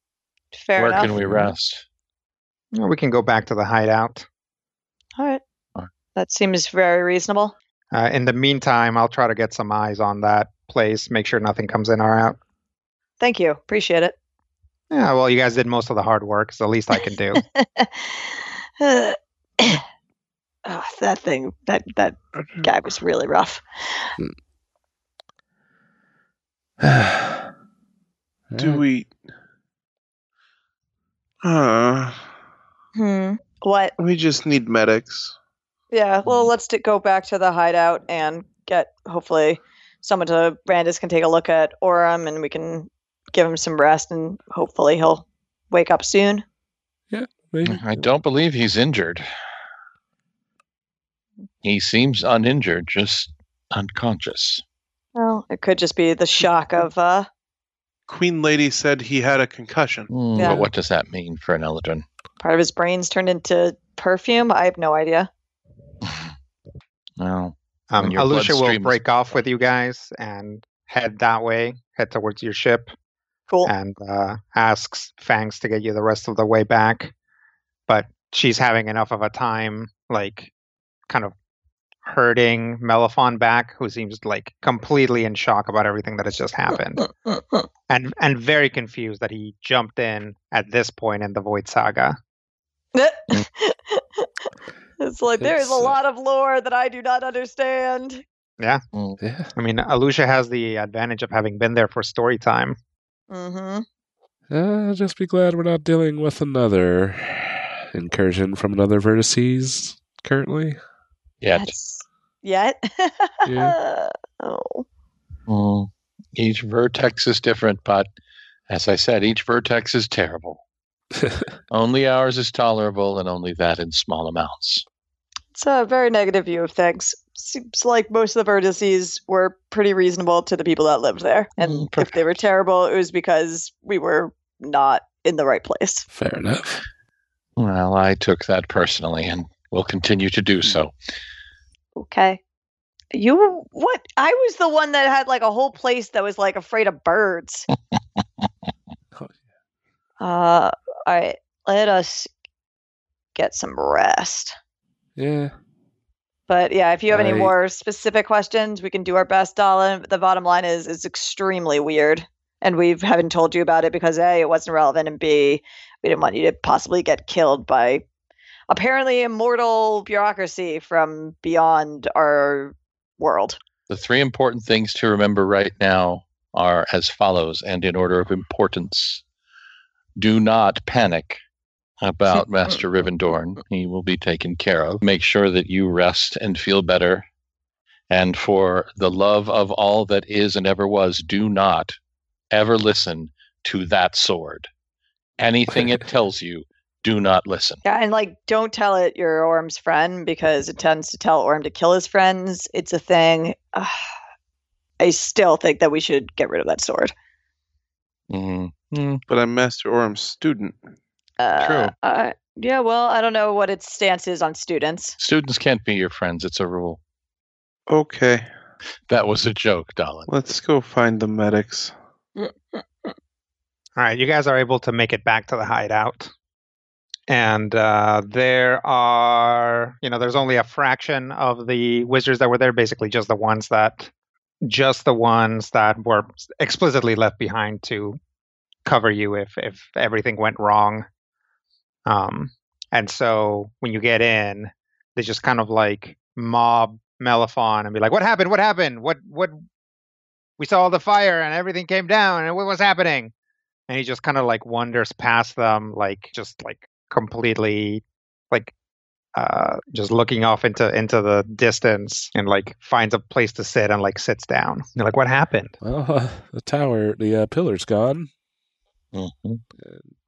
fair Where enough. can we rest? Well, We can go back to the hideout. All right. Alright. That seems very reasonable. Uh, in the meantime, I'll try to get some eyes on that place, make sure nothing comes in or out. Thank you. Appreciate it. Yeah, well, you guys did most of the hard work. It's the least I can do. oh, that thing that that guy was really rough. Do we? Uh, Hmm. What? we just need medics. Yeah. Well, let's t- go back to the hideout and get hopefully someone to Brandis can take a look at Oram and we can give him some rest and hopefully he'll wake up soon. Maybe. I don't believe he's injured. He seems uninjured, just unconscious. Well, it could just be the shock of uh Queen Lady said he had a concussion. Mm, Yeah. But what does that mean for an Eldrin? part of his brain's turned into perfume. I have no idea. Well, Um, When your Alusha will bloodstream is- break off with you guys and head that way, head towards your ship, Cool. and uh, asks Fangs to get you the rest of the way back. But she's having enough of a time, like, kind of hurting Melifon back, who seems like completely in shock about everything that has just happened, and and very confused that he jumped in at this point in the Void Saga. it's like there is It's, a uh, lot of lore that I do not understand. mm. Yeah. I mean, Alusha has the advantage of having been there for story time. Mm-hmm. Uh, just be glad we're not dealing with another incursion from another vertices currently. yet That's yet. Yeah. oh. mm, each vertex is different, but as I said, each vertex is terrible. only ours is tolerable, and only that in small amounts. It's a very negative view of things. Seems like most of the vertices were pretty reasonable to the people that lived there. Mm-hmm. And Mm, if they were perhaps. terrible, it was because we were not in the right place. Fair enough. Well, I took that personally and will continue to do so. Okay. You what? I was the one that had like a whole place that was like afraid of birds. Uh, all right. Let us get some rest. Yeah. But yeah, if you have any I- more specific questions, we can do our best, Dalin. The bottom line is it's extremely weird. And we haven't told you about it because A, it wasn't relevant, and B, we didn't want you to possibly get killed by apparently immortal bureaucracy from beyond our world. The three important things to remember right now are as follows, and in order of importance. Do not panic about Master Rivendorn. He will be taken care of. Make sure that you rest and feel better. And for the love of all that is and ever was, do not ever listen to that sword. Anything it tells you, do not listen. Yeah, and like don't tell it your Orm's friend because it tends to tell Orm to kill his friends. It's a thing. Ugh. I still think that we should get rid of that sword. Mm. But I'm Master Orm's student. Uh, True. I- yeah, well, I don't know what its stance is on students. Students can't be your friends. It's a rule. Okay, That was a joke, Dalin. let's go find the medics. All right, you guys are able to make it back to the hideout. And uh, there are, you know, there's only a fraction of the wizards that were there, basically just the ones that, just the ones that were explicitly left behind to cover you if, if everything went wrong. Um, and so when you get in, they just kind of like mob Melifon and be like, what happened? What happened? What, what? We saw all the fire and everything came down and what was happening? and he just kind of like wanders past them like just like completely like uh just looking off into into the distance and like finds a place to sit and like sits down you're like what happened Well, uh, the tower, the uh, pillar's gone. Mhm.